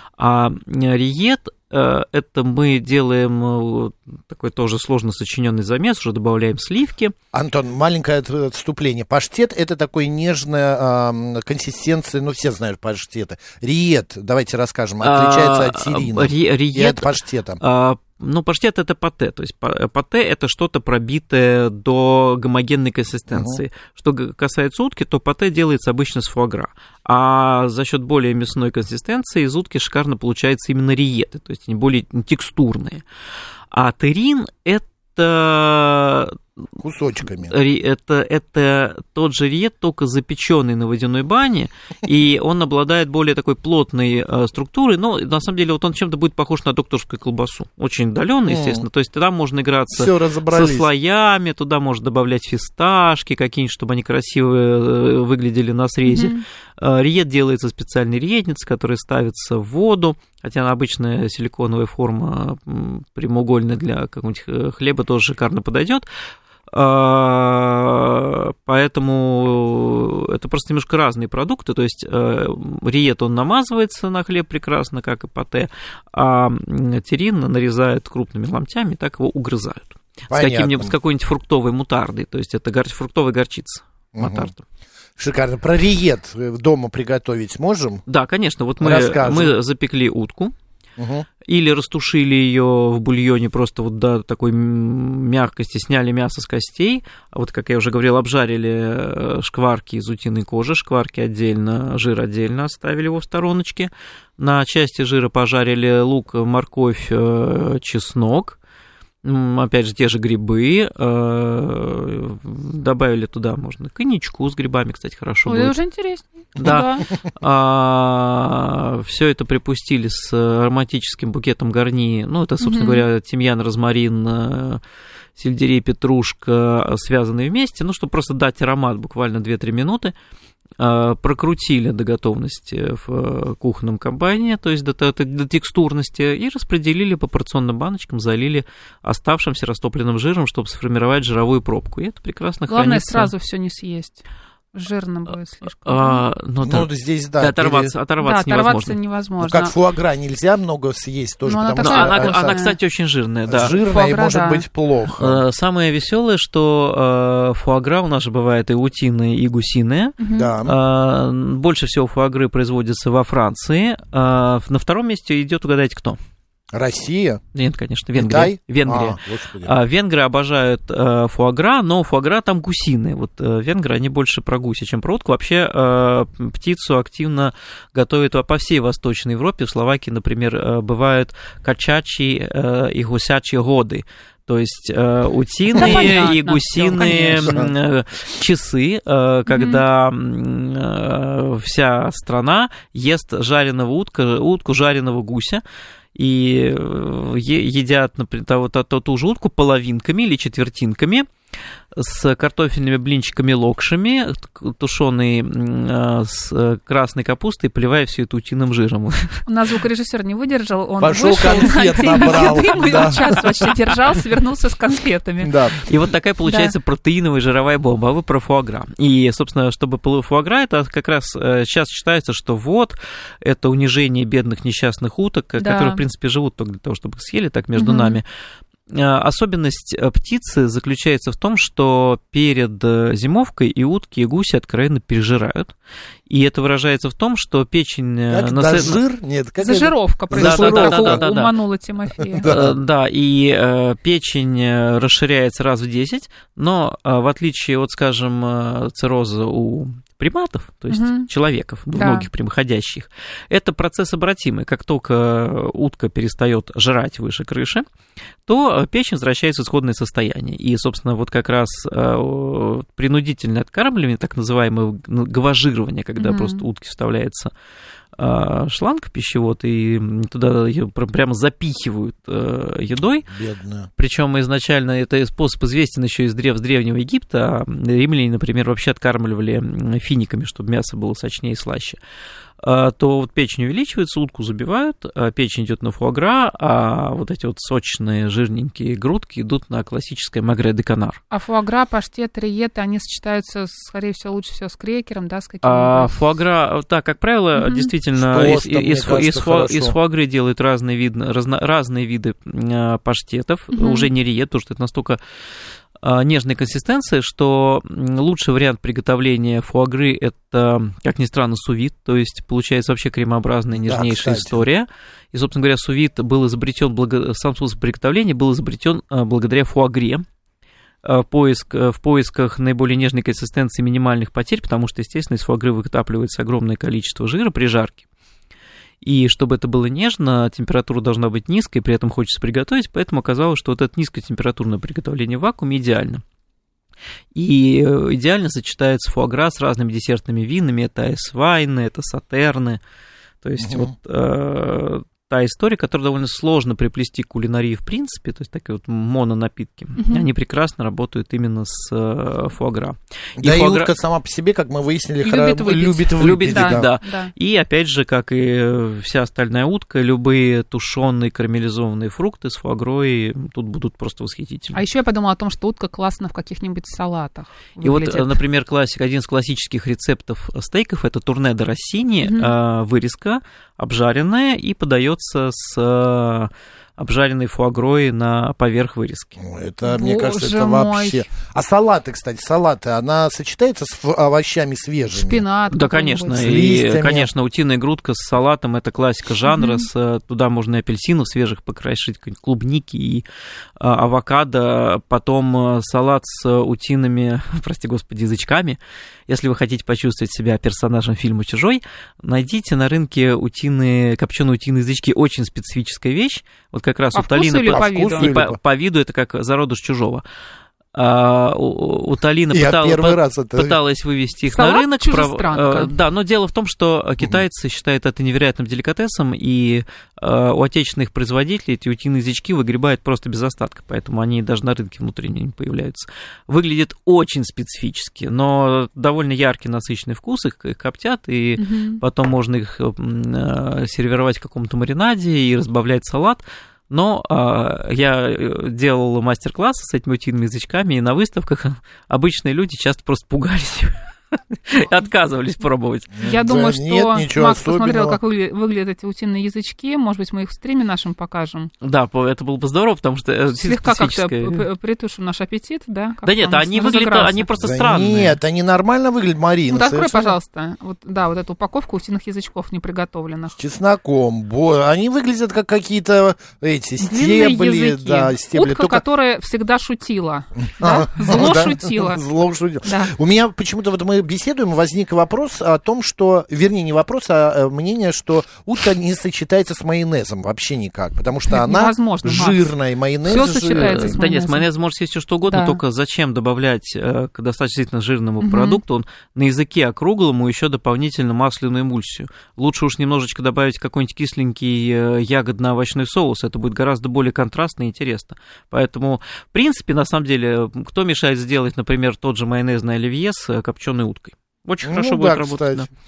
А риет э, это мы делаем э, такой тоже сложно сочиненный замес, уже добавляем сливки. Антон, маленькое отступление. Паштет это такой нежная э, консистенция, ну все знают паштеты. Риет, давайте расскажем, отличается от а, терина ри, риет, и от паштета. А, ну, паштет это пате, то есть пате это что-то пробитое до гомогенной консистенции. Угу. Что касается утки, то пате делается обычно с фуагра. А за счет более мясной консистенции из утки шикарно получается именно риеты, то есть они более текстурные. А терин это кусочками. Это, это тот же ред, только запеченный на водяной бане, и он обладает более такой плотной э, структурой, но на самом деле вот он чем-то будет похож на докторскую колбасу. Очень удаленно, естественно. То есть туда можно играться со слоями, туда можно добавлять фисташки какие-нибудь, чтобы они красиво э, выглядели на срезе. Mm-hmm. Риет делается специальной риетница, которая ставится в воду, хотя она обычная силиконовая форма прямоугольная для какого-нибудь хлеба тоже шикарно подойдет. А, поэтому это просто немножко разные продукты. То есть э, риет, он намазывается на хлеб прекрасно, как и пате, а терин нарезают крупными ломтями, так его угрызают. Понятно. С, каким-нибудь, с какой-нибудь фруктовой мутардой. То есть это гор- фруктовая горчица. Угу. Мутарда. Шикарно. Про риет дома приготовить можем? Да, конечно. Вот мы, мы запекли утку. Или растушили ее в бульоне просто вот до такой мягкости, сняли мясо с костей. А вот, как я уже говорил, обжарили э, шкварки из утиной кожи, шкварки отдельно, жир отдельно оставили его в стороночке. На части жира пожарили лук, морковь, э, чеснок опять же, те же грибы, э, добавили туда, можно коньячку с грибами, кстати, хорошо Ой, будет. уже интересно. Да. А, все это припустили с ароматическим букетом гарни, ну, это, собственно говоря, тимьян, розмарин, э, сельдерей, петрушка, связанные вместе, ну, чтобы просто дать аромат буквально 2-3 минуты. А, прокрутили до готовности в э, кухонном комбайне, то есть до, до, до текстурности, и распределили по порционным баночкам, залили оставшимся растопленным жиром, чтобы сформировать жировую пробку. И это прекрасно Главное хранится. сразу все не съесть. Жирно будет слишком. А, ну, ну да, здесь, да. да оторваться, пере... оторваться, да, оторваться невозможно. Ну, как фуагра нельзя много съесть тоже. Но потому она, что она, она, кстати, очень жирная, да. Жирная фуагра, и может да. быть плохо. Э, самое веселое, что э, фуагра у нас же бывает и утиная, и гусиная. Угу. Да. Э, больше всего фуагры производится во Франции. На втором месте идет, угадайте, кто? Россия? Нет, конечно, Венгрия. Китай? Венгрия. А, венгры обожают э, фуагра, но фуагра там гусиные. Вот э, венгры, они больше про гуси, чем про утку. Вообще э, птицу активно готовят по всей Восточной Европе. В Словакии, например, э, бывают качачьи э, и гусячие годы. То есть э, утиные да, и гусиные э, часы, э, когда э, вся страна ест жареного утка, утку жареного гуся и э, едят, например, вот эту ту утку половинками или четвертинками с картофельными блинчиками локшами, тушеной э, с красной капустой, поливая все это утиным жиром. У нас звукорежиссер не выдержал, он Пошел вышел конфет на набрал. Еды, да. час вообще держался, вернулся с конфетами. Да. И вот такая получается да. протеиновая жировая бомба. А вы про фуагра. И, собственно, чтобы фуагра, это как раз сейчас э, считается, что вот, это унижение бедных несчастных уток, да. которые, в принципе, живут только для того, чтобы их съели, так между угу. нами. Особенность птицы заключается в том, что перед зимовкой и утки, и гуси откровенно пережирают. И это выражается в том, что печень... Как, нас... жир? Нет, как Зажировка происходит, да, да, да, да, да, уманула Тимофея. Да, да и э, печень расширяется раз в 10, но э, в отличие от, скажем, цирроза у приматов, то есть угу. человеков, двуногих да. прямоходящих, это процесс обратимый. Как только утка перестает жрать выше крыши, то печень возвращается в исходное состояние. И, собственно, вот как раз э, принудительное откармливание, так называемое гаважирование, когда угу. просто утке вставляется шланг пищевод, и туда ее прямо запихивают э, едой. Бедная. Причем изначально это способ известен еще из древ, с Древнего Египта. Римляне, например, вообще откармливали финиками, чтобы мясо было сочнее и слаще. А, то вот печень увеличивается, утку забивают, а печень идет на фуагра, а вот эти вот сочные жирненькие грудки идут на классическое магре де канар. А фуагра, паштет, риеты, они сочетаются, скорее всего, лучше всего с крекером, да, с каким-то? А, фуагра, так, как правило, угу. действительно, из, из, из, фу, из фуагры делают разные, виды, разно, разные виды паштетов, угу. уже не риет, потому что это настолько а, нежной консистенции, что лучший вариант приготовления фуагры это, как ни странно, сувит, то есть получается вообще кремообразная нежнейшая да, история. И, собственно говоря, сувит был изобретен, благо... сам способ приготовления был изобретен а, благодаря фуагре, а, в, поиск, в поисках наиболее нежной консистенции минимальных потерь, потому что, естественно, из фуагры выкапливается огромное количество жира при жарке. И чтобы это было нежно, температура должна быть низкой, при этом хочется приготовить, поэтому оказалось, что вот это низкотемпературное приготовление в вакууме идеально. И э, идеально сочетается фуагра с разными десертными винами, это эсвайны, это сатерны, то есть угу. вот э, та история, которую довольно сложно приплести к кулинарии в принципе, то есть такие вот мононапитки, угу. они прекрасно работают именно с э, фуагра. И да фуагра... и утка сама по себе, как мы выяснили, любит, выпить. любит выпить. Любит, да, да. Да. да. И опять же, как и вся остальная утка, любые тушеные карамелизованные фрукты с фуагрой тут будут просто восхитительны. А еще я подумала о том, что утка классно в каких-нибудь салатах. Выглядит. И вот, например, классик, один из классических рецептов стейков это турне де Россини, угу. вырезка обжаренная и подается с э, обжаренной фуагрой на поверх вырезки. Это, Боже мне кажется, это мой. вообще... А салаты, кстати, салаты, она сочетается с овощами свежими? Шпинат. Да, конечно. И, конечно, утиная грудка с салатом, это классика жанра. С, э, туда можно и апельсинов свежих покрасить, клубники и а, авокадо. Потом э, салат с утиными, прости господи, язычками. Если вы хотите почувствовать себя персонажем фильма «Чужой», найдите на рынке утиные, копченые утиные язычки. Очень специфическая вещь. Вот как раз по у Талины... По, по виду? И по, по виду это как зародыш чужого а, у, у Талина пыталась, раз это... пыталась вывести их Салат на рынок. Прав... Э, да, но дело в том, что китайцы угу. считают это невероятным деликатесом, и uh, у отечественных производителей эти утиные язычки выгребают просто без остатка, поэтому они даже на рынке внутренне не появляются. Выглядит очень специфически, но довольно яркий, насыщенный вкус, их, их коптят, и угу. потом можно их э, сервировать в каком-то маринаде и разбавлять салат. Но а, я э, делал мастер-классы с этими утиными язычками, и на выставках обычные люди часто просто пугались отказывались пробовать. Я думаю, что Макс посмотрел, как выглядят эти утиные язычки. Может быть, мы их в стриме нашем покажем. Да, это было бы здорово, потому что э, Слегка как-то притушим наш аппетит, да? Да нет, они выглядят, они просто странные. Нет, они нормально выглядят, Марина. Вот открой, пожалуйста, вот, да, вот эту упаковку утиных язычков неприготовленных. С чесноком. Они выглядят как какие-то эти стебли. Да, стебли. Утка, которая всегда шутила. Зло шутила. Зло шутила. У меня почему-то вот мы беседуем, возник вопрос о том, что, вернее, не вопрос, а э, мнение, что утка не сочетается с майонезом вообще никак, потому что Это она невозможно, жирная, майонез Все сочетается с майонезом. Да нет, с майонез может съесть все что угодно, да. только зачем добавлять э, к достаточно жирному угу. продукту, он на языке округлому еще дополнительно масляную эмульсию. Лучше уж немножечко добавить какой-нибудь кисленький э, ягодно-овощной соус, это будет гораздо более контрастно и интересно. Поэтому, в принципе, на самом деле, кто мешает сделать, например, тот же майонезный оливье с копченой уткой? Очень ну, хорошо да, будет работать. Да.